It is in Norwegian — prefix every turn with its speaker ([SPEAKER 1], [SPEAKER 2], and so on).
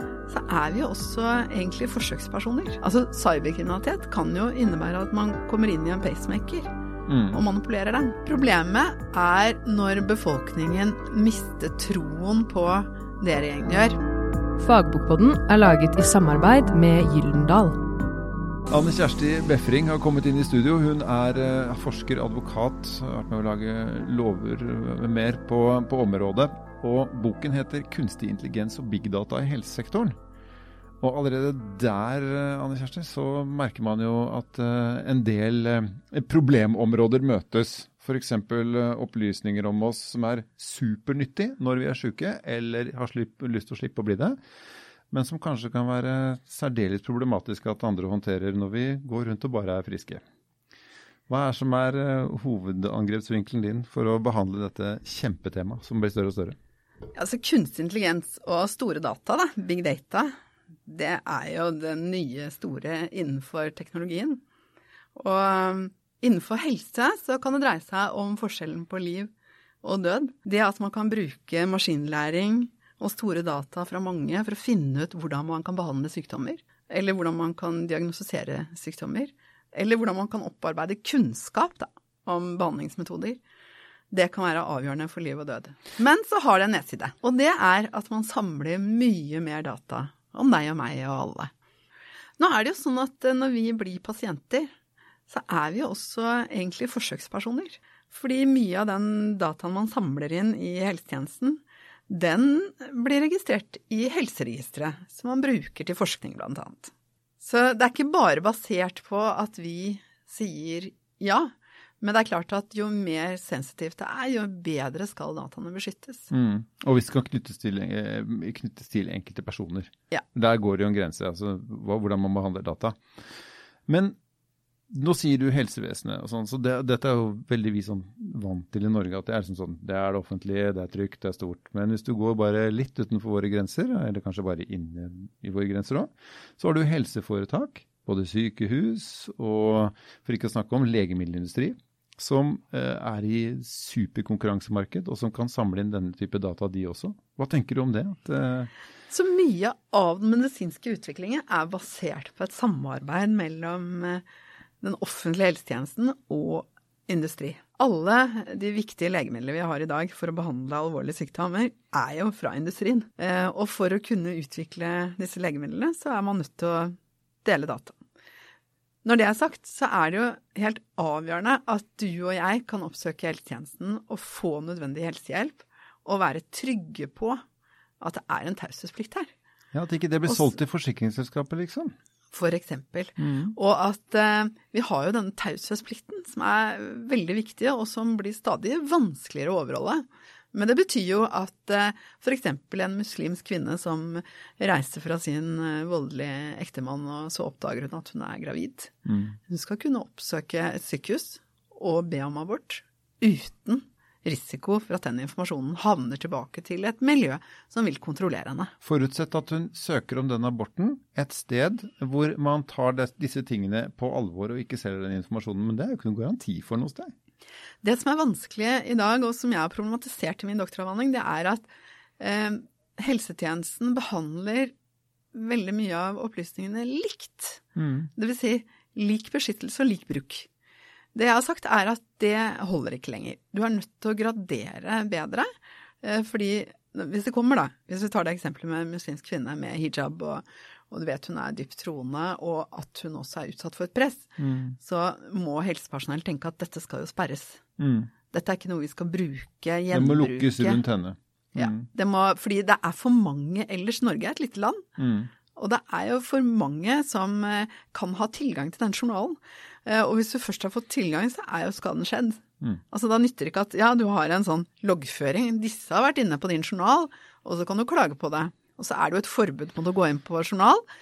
[SPEAKER 1] så er vi jo også egentlig forsøkspersoner. Altså cyberkriminalitet kan jo innebære at man kommer inn i en pacemaker
[SPEAKER 2] Mm.
[SPEAKER 1] og manipulerer den. Problemet er når befolkningen mister troen på det regjeringen gjør.
[SPEAKER 3] Fagbokpodden er laget i samarbeid med Gyldendal.
[SPEAKER 2] Anne Kjersti Befring har kommet inn i studio. Hun er eh, forsker, advokat, har vært med å lage lover mer på, på området. Og boken heter 'Kunstig intelligens og big data i helsesektoren'. Og allerede der eh, Anne Kjersti, så merker man jo at eh, en del eh, problemområder møtes. F.eks. opplysninger om oss som er supernyttig når vi er syke, eller har lyst til å slippe å bli det men som kanskje kan være særdeles problematisk at andre håndterer når vi går rundt og bare er friske. Hva er som er hovedangrepsvinkelen din for å behandle dette kjempetemaet som blir større og større?
[SPEAKER 1] Altså Kunstig intelligens og store data, da, big data, det er jo det nye store innenfor teknologien. Og innenfor helse så kan det dreie seg om forskjellen på liv og død. Det at man kan bruke maskinlæring og store data fra mange for å finne ut hvordan man kan behandle sykdommer, eller hvordan man kan diagnostisere sykdommer, eller hvordan man kan opparbeide kunnskap da, om behandlingsmetoder. Det kan være avgjørende for liv og død. Men så har det en nedside, og det er at man samler mye mer data om deg og meg og alle. Nå er det jo sånn at når vi blir pasienter, så er vi jo også egentlig forsøkspersoner. Fordi mye av den dataen man samler inn i helsetjenesten, den blir registrert i helseregisteret, som man bruker til forskning, annet. Så det er ikke bare basert på at vi sier ja, men det er klart at jo mer sensitivt det er, jo bedre skal dataene beskyttes.
[SPEAKER 2] Mm. Og hvis det kan knyttes til, eh, knyttes til enkelte personer.
[SPEAKER 1] Ja.
[SPEAKER 2] Der går det jo en grense, altså hvordan man behandler data. Men nå sier du helsevesenet og sånn, så det, dette er jo veldig vi sånn vant til i Norge. At det er sånn, sånn, det er det offentlige, det er trygt, det er stort. Men hvis du går bare litt utenfor våre grenser, eller kanskje bare inne i våre grenser òg, så har du helseforetak, både sykehus og for ikke å snakke om legemiddelindustri, som eh, er i superkonkurransemarked, og som kan samle inn denne type data, de også. Hva tenker du om det? At, eh,
[SPEAKER 1] Så mye av den medisinske utviklingen er basert på et samarbeid mellom eh, den offentlige helsetjenesten og industri. Alle de viktige legemidlene vi har i dag for å behandle alvorlige sykdommer, er jo fra industrien. Og for å kunne utvikle disse legemidlene, så er man nødt til å dele data. Når det er sagt, så er det jo helt avgjørende at du og jeg kan oppsøke helsetjenesten og få nødvendig helsehjelp, og være trygge på at det er en taushetsplikt her.
[SPEAKER 2] ja, at ikke det blir solgt til forsikringsselskapet, liksom?
[SPEAKER 1] For eksempel. Og at eh, vi har jo denne taushetsplikten som er veldig viktig, og som blir stadig vanskeligere å overholde. Men det betyr jo at eh, f.eks. en muslimsk kvinne som reiser fra sin eh, voldelige ektemann, og så oppdager hun at hun er gravid. Hun skal kunne oppsøke et sykehus og be om abort uten risiko for at den informasjonen havner tilbake til et miljø som vil kontrollere henne.
[SPEAKER 2] Forutsett at hun søker om den aborten et sted hvor man tar disse tingene på alvor og ikke selger den informasjonen. Men det er jo ikke noen garanti for noe sted.
[SPEAKER 1] Det som er vanskelig i dag, og som jeg har problematisert i min doktoravhandling, det er at eh, helsetjenesten behandler veldig mye av opplysningene likt. Det vil si lik beskyttelse og lik bruk. Det jeg har sagt er at det holder ikke lenger. Du er nødt til å gradere bedre, eh, fordi hvis det kommer da, hvis vi tar det eksempelet med muslimsk kvinne med hijab, og, og du vet hun er dypt troende, og at hun også er utsatt for et press, så må helsepersonell tenke at dette skal jo sperres. Dette er ikke noe vi skal bruke,
[SPEAKER 2] Det må lukkes rundt henne.
[SPEAKER 1] Ja, det må, fordi det er for mange ellers. Norge er et lite land.
[SPEAKER 2] Mm.
[SPEAKER 1] Og det er jo for mange som eh, kan ha tilgang til den journalen. Eh, Og hvis du først har fått tilgang, så er jo skaden skjedd. Altså Da nytter det ikke at ja, du har en sånn loggføring. Disse har vært inne på din journal, og så kan du klage på det. Og så er det jo et forbud mot å gå inn på journal.